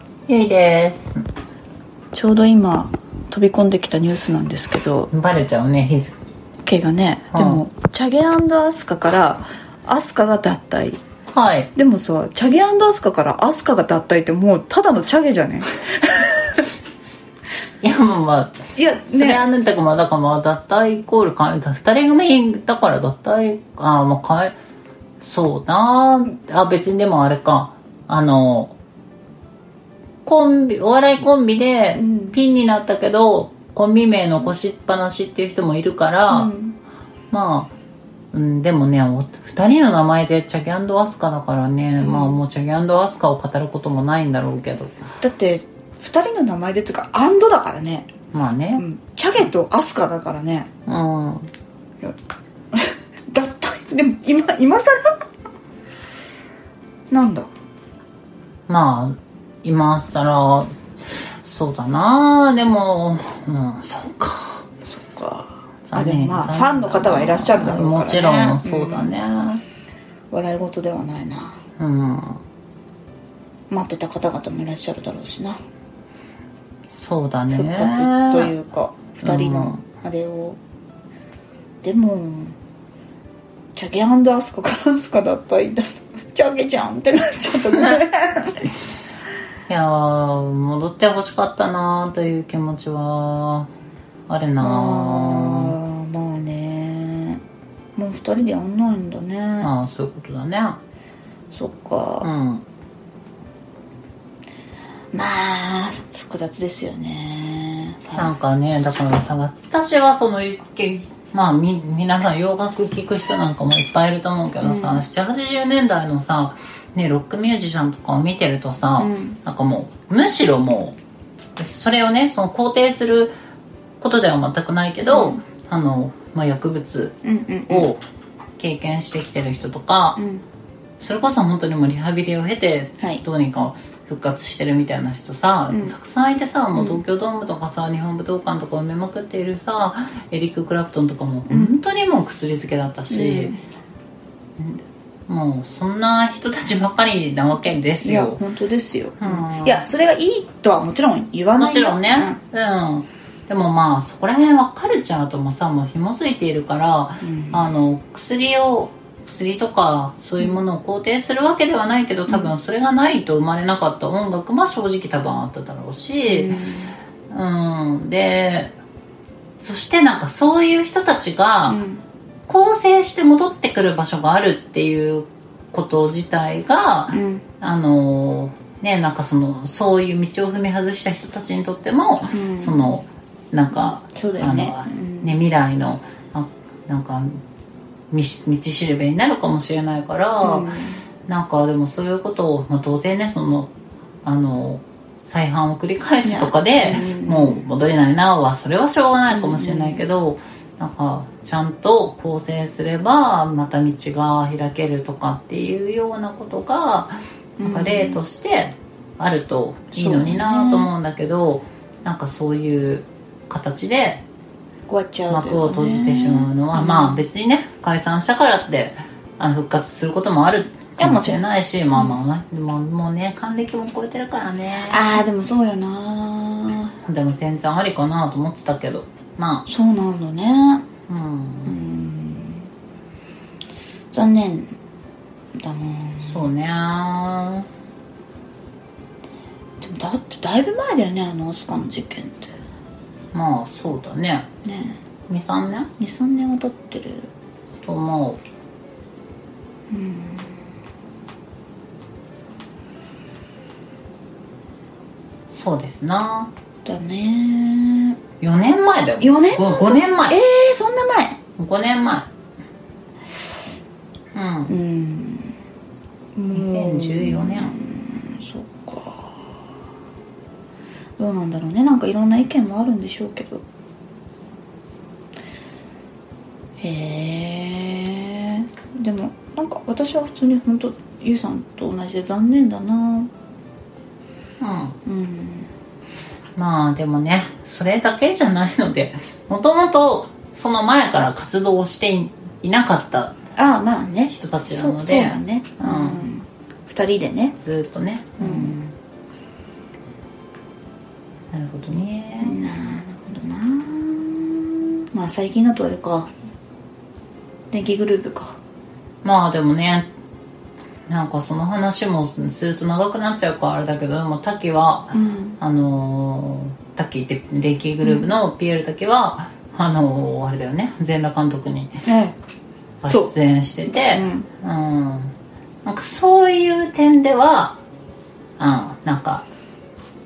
ゆいですちょうど今飛び込んできたニュースなんですけどバレちゃうね日付毛がね、うんでもチャゲアスカからアスカが脱退はいでもさチャゲアスカからアスカが脱退ってもうただのチャゲじゃ ねいやまあまあいやそれはねなんだかまあだからまあ脱退イコールか二人組だから脱退あーまあかえそうなあ別にでもあれかあのコンビお笑いコンビでうんピンになったけど、コンビ名残しっぱなしっていう人もいるから、うんまあ、うん、でもねお二人の名前でチャギアスカだからね、まあもうチャギアスカを語ることもないんだろうけどだって2人の名前でつうかアンドだからね、まあうねん、チャゲとアスカだからねうん、脱退でも今今更なんだまあ今更そうだなでもうんそうかそっかだあでねもまあファンの方はいらっしゃるだろうからねもちろんそうだね笑い事ではないなうん、待ってた方々もいらっしゃるだろうしなそうだね復活というかうん2人のあれを、でもチャゲアスカからアスカだったらいいんだとチャゲじゃんってなっちゃったごめんいやー戻ってほしかったなという気持ちは あるなああーまあねもう2人でやんないんだねああそういうことだねそっうか、んまあ複雑ですよねなんかねだからさ私はその一見まあみ皆さん洋楽聴く人なんかもいっぱいいると思うけどさ、780年代のさ、ね、ロックミュージシャンとかを見てるとさ、うんなんかもうむしろもうそれをねその肯定することでは全くないけど、うんあのまあ、薬物うんうんうんを経験してきてる人とか、うんそれこそ本当にもうリハビリを経てはいどうにか復活してるみたいな人さ、うんたくさんいてさもう東京ドームとかさ、日本武道館とか埋めまくっているさエリック・クラプトンとかもうん本当にもう薬漬けだったし、もうそんな人たちばかりなわけですいやよ。本当ですよ、うんいやそれがいいとはもちろん言わもないちよろんね、うんでもまあそこら辺はカルチャーともさもう紐づいているから、うんあの薬を薬とかそういうものを肯定するわけではないけど多分それがないと生まれなかった音楽も正直多分あっただろうし、うんでそしてなんかそういう人たちうがん構成して戻ってくる場所があるっていうこと自体が、うんあのねなんかそのそういう道を踏み外した人たちにとっても、うんそのなんかそうだよねあのうんね未来のあなんか道道しるべになるかもしれないから、うんなんかでもそういうことを、まあ、当然ねそのあの再犯を繰り返すとかで、うんもう戻れないなはそれはしょうがないかもしれないけど、なんかちゃんと構成すればまた道が開けるとかっていうようなことがなんか例としてあるといいのにそうなねと思うんだけど、なんかそういう形で終わっちゃうという幕を閉じてしまうのは、まあ別にね解散したからってあの復活することもあるかもしれないしまあまあ、もうもうね還暦も超えてるからねああーでもそうよなでも全然ありかなと思ってたけどまそうなんだねあうん、残念だなそうねでもだってだいぶ前だよねあのアスカの事件ってまあそうだねね23年23年は経ってると思うそうですなだね4年前だよ4年前5年前ええー、そんな前5年前うんうん2014年そっかどうなんだろうねなんかいろんな意見もあるんでしょうけどへえでもなんか私は普通に本当ゆうさんと同じで残念だなうんうんまあでもねそれだけじゃないのでもともとその前から活動をしていいなかったああまあね人たちなのでそうそうだねうんうん2 2人でねずっとね、うん、なるほどね、なるほどなまあ最近だとあれか電気グループかまあでもねなんかその話もすると長くなっちゃうからあれだけどでもタキは、うんあのータキってデイキーグループのピエールタキは、あのーあれだよね全裸監督にえそう出演しててうん、なんかそういう点ではうんなんか